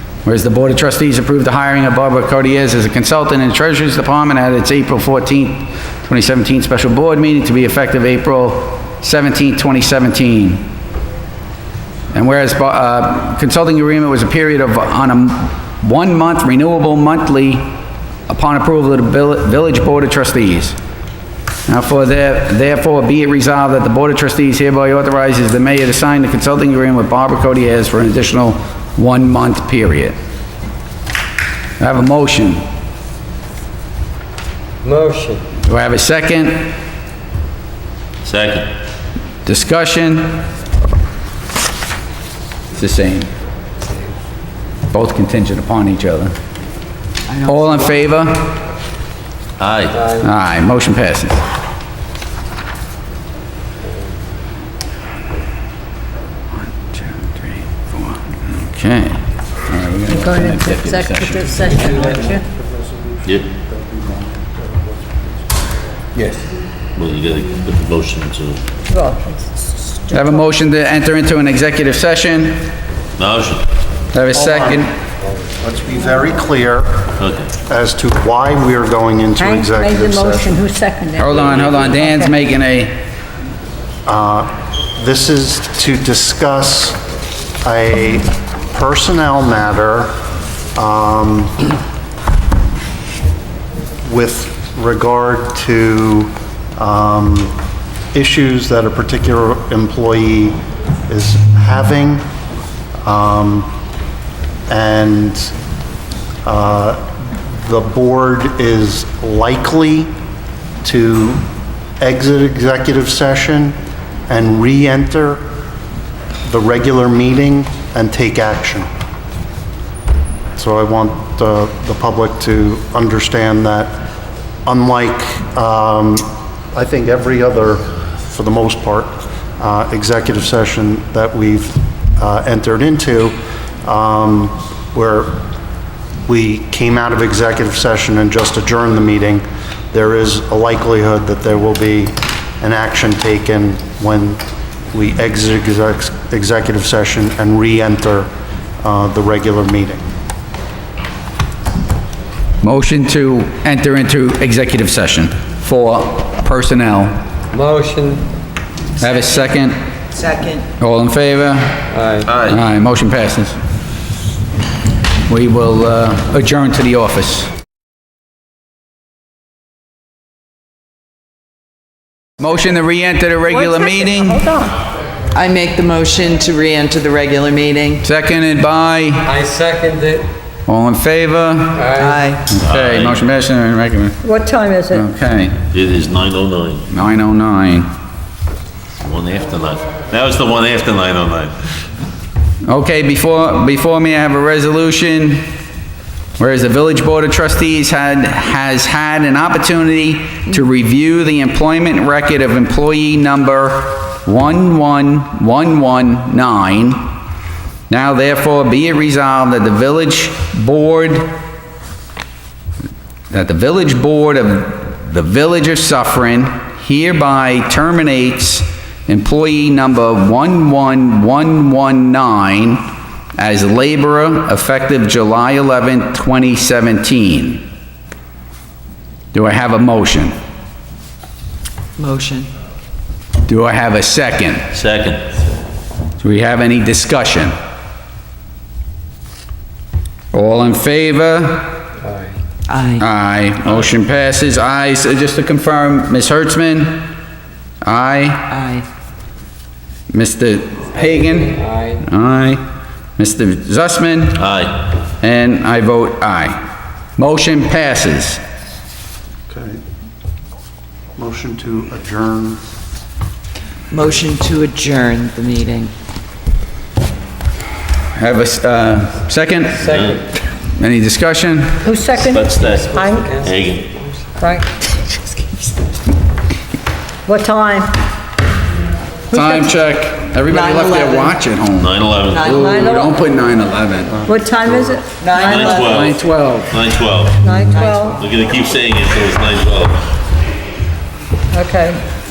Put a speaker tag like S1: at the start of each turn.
S1: Whereas the Board of Trustees approved the hiring of Barbara Codiers as a consultant in the Treasury's Department at its April 14, 2017 special board meeting to be effective April 17, 2017. And whereas uh, consulting agreement was a period of, on a one-month renewable monthly upon approval of the Vill- Village Board of Trustees. Now for there- therefore be it resolved that the Board of Trustees hereby authorizes the mayor to sign the consulting agreement with Barbara Codiers for an additional one-month period. I have a motion.
S2: Motion.
S1: Do I have a second?
S3: Second.
S1: Discussion? It's the same. Both contingent upon each other. All in favor?
S3: Aye.
S1: Aye, motion passes. One, two, three, four. Okay. All right, we're gonna go
S4: Going
S1: to
S4: into
S1: executive session.
S4: executive session, aren't you?
S3: Yeah.
S2: Yes.
S3: Well, you gotta put the motion to,
S4: Well, it's-
S1: Do I Have a motion to enter into an executive session? Do
S3: motion,
S1: I Have a second?
S5: Let's be very clear
S3: okay.
S5: as to why we are going into
S4: Hank made the
S5: executive
S4: motion,
S5: session.
S4: who seconded it?
S1: Hold on, hold on, Dan's
S4: Okay.
S1: making a,
S5: This is to discuss a personnel matter um, with regard to um, issues that a particular employee is having. um, And uh, the board is likely to exit executive session and re-enter the regular meeting and take action. So I want uh, the public to understand that unlike, um, I think, every other, for the most part, uh, executive session that we've uh, entered into, um, where we came out of executive session and just adjourned the meeting, there is a likelihood that there will be an action taken when we exit exec- executive session and re-enter uh, the regular meeting.
S1: motion to enter into executive session for personnel.
S2: Motion.
S1: Do I Have a second?
S6: Second.
S1: All in favor?
S2: Aye.
S1: Aye, motion passes. We will uh, adjourn to the office. Motion to re-enter the regular meeting,
S6: I make the motion to re-enter the regular meeting.
S1: seconded by,
S2: I second it.
S1: all in favor?
S6: Aye.
S1: Okay,
S3: Aye.
S1: motion passes, and recommend-
S4: What time is it?
S1: okay,
S3: It is 9:09,
S1: 9:09.
S3: one after nine. Now it's the one after 9:09.
S1: Okay, before, before me, I have a resolution. Whereas the Village Board of Trustees had, has had an opportunity to review the employment record of employee number 11119, now therefore be it resolved that the Village Board that the village board of the Village of Suffering hereby terminates employee number 11119 as laborer effective July 11, 2017. Do I have a motion?
S6: Motion.
S1: Do I have a second?
S3: Second.
S1: Do we have any discussion? All in favor?
S6: Aye.
S1: Aye, motion passes. Aye, so just to confirm, Ms. Hertzman? Aye.
S6: Aye.
S1: Mr. Hagan?
S2: Aye.
S1: Aye. Mr. Zussman?
S3: Aye.
S1: And I vote aye. Motion passes.
S5: Okay. Motion to adjourn.
S6: Motion to adjourn the meeting.
S1: Have a, s- uh, second?
S2: Second.
S1: Any discussion?
S4: Who seconded?
S3: That's that.
S4: Hank,
S3: Hagan.
S4: right? What time?
S1: Time check. Everybody left their
S6: 9:11.
S1: watch at home.
S3: 9:11.
S1: Ooh,
S4: 9:11.
S1: don't put 9/11.
S4: What time is it?
S6: Nine eleven.
S3: 9:12.
S1: 9/12.
S3: 9:12.
S4: Nine twelve,
S3: We're gonna keep saying it until it's 9:12.
S4: okay.